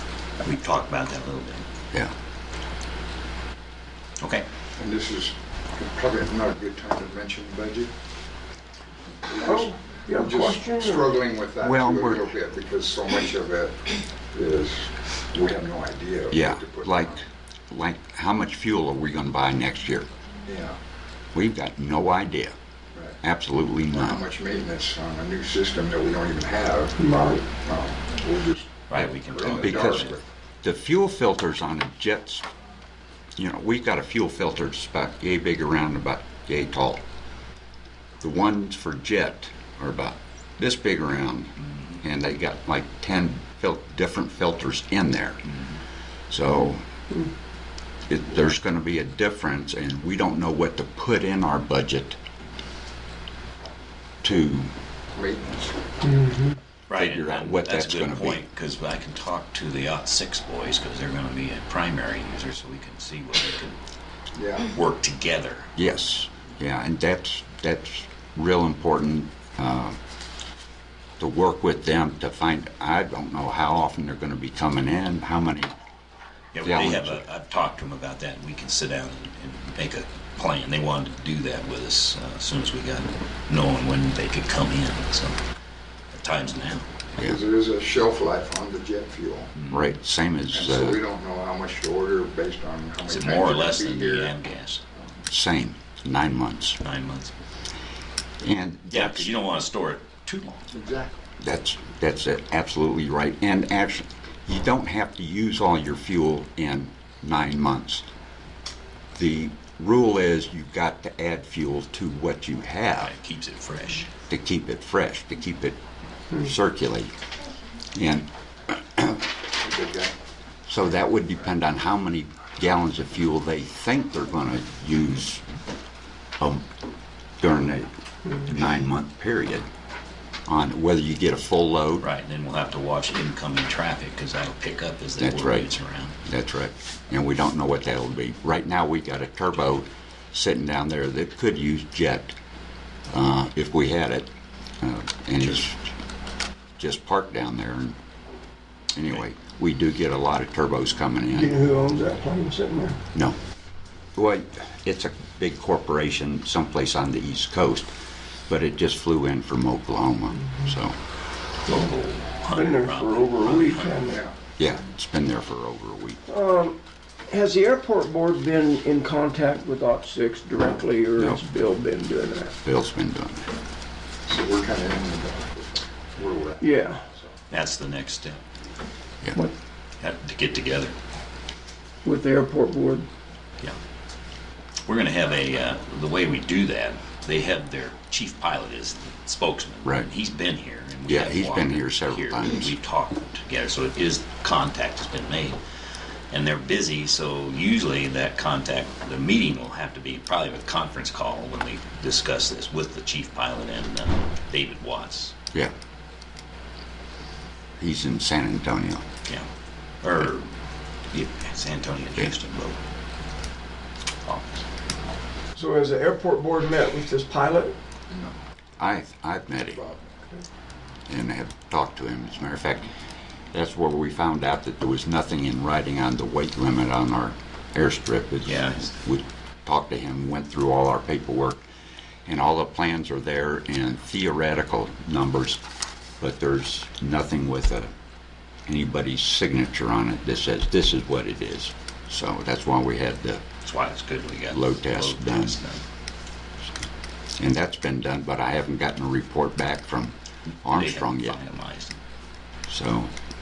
We talked about that a little bit. Yeah. Okay. And this is probably not a good time to mention the budget. Oh, yeah, of course. Just struggling with that too Well, a we're- little bit because so much of it is, we have no idea. what Yeah, to put like, down. like, how much fuel are we gonna buy next year? Yeah, We've got no idea, right. absolutely How none. much maintenance on a new system that we don't even have. Right. Um, We'll just. Right, we can we're in tell. the Because dark with- the fuel filters on a jet's, you know, we've got a fuel filter that's about yay big around and about yay tall. The ones for jet are about this big around, and they got like ten fil- different filters in there. So it, there's gonna be a difference, and we don't know what to put in our budget to Maintenance. Right, figure and- out and what that's that's a gonna good be. point, because I can talk to the OT six boys, because they're gonna be a primary user, so we can see what we can Yeah, work together. Yes, yeah, and that's, that's real important, uh, to work with them to find, I don't know how often they're gonna be coming in, how many, Yeah, Yeah, they we- have a, I've talked to them about that, and we can sit down and- and make a plan. They wanted to do that with us uh, as soon as we got knowing when they could come in, so, at times now. because there is a shelf life on the jet fuel. Mm-hmm. right, same And as, so we uh, don't know how much to order based on how many Is times it more or it'll less be than here. the AMGAS? same, nine months. Nine months? And Yeah, because you don't want to store it too long. Exactly. that's, that's it, absolutely right. And actually, you don't have to use all your fuel in nine months. The rule is you've got to add fuel to what you have. It keeps it fresh. to keep it fresh, to keep it circulating. And Okay, got it. so that would depend on how many gallons of fuel they think they're going to use um, during a nine-month period on whether you get a full load. Right, and then we'll have to watch incoming traffic, because that'll pick up as the That's board right. gets around. That's right. And we don't know what that'll be. Right now, we got a turbo sitting down there that could use jet uh, if we had it. Uh, and it's just parked down there. And anyway, we do get a lot of turbos coming Do you in. know who owns that plane sitting there? No. Well, it's a big corporation someplace on the East Coast, but it just flew in from Oklahoma. So, Local Been hunter there for problem. over a week, uh, haven't Yeah. yeah, it's been there for over a week. they? Has the airport board been in contact with OT six directly, or No. has Bill been doing that? Bill's been doing it. So we're kind of in the dark with where we're at. Yeah. That's the next step, Yeah. What, have to get together. with the airport board? Yeah. We're going to have a, uh, the way we do that, they have their chief pilot is the spokesman. Right. He's been here. and we Yeah, have he's been walked here several and times. We've talked together, so it is, contact has been made. And they're busy, so usually that contact, the meeting will have to be probably a conference call when they discuss this with the chief pilot and uh, David Watts. Yeah. He's in San Antonio. Yeah. Or, yeah, San Antonio, Houston, both. Office. So has the airport board met with this pilot? I, I've met him Bob. and have talked to him. As a matter of fact, that's where we found out that there was nothing in writing on the weight limit on our airstrip. It's- Yeah. We talked to him, went through all our paperwork, and all the plans are there and theoretical numbers, but there's nothing with a, anybody's signature on it that says this is what it is. So that's why we had the That's why it's good we got. Load test load done. test And that's been done, but I haven't gotten a report back from Armstrong They yet. haven't finalized. So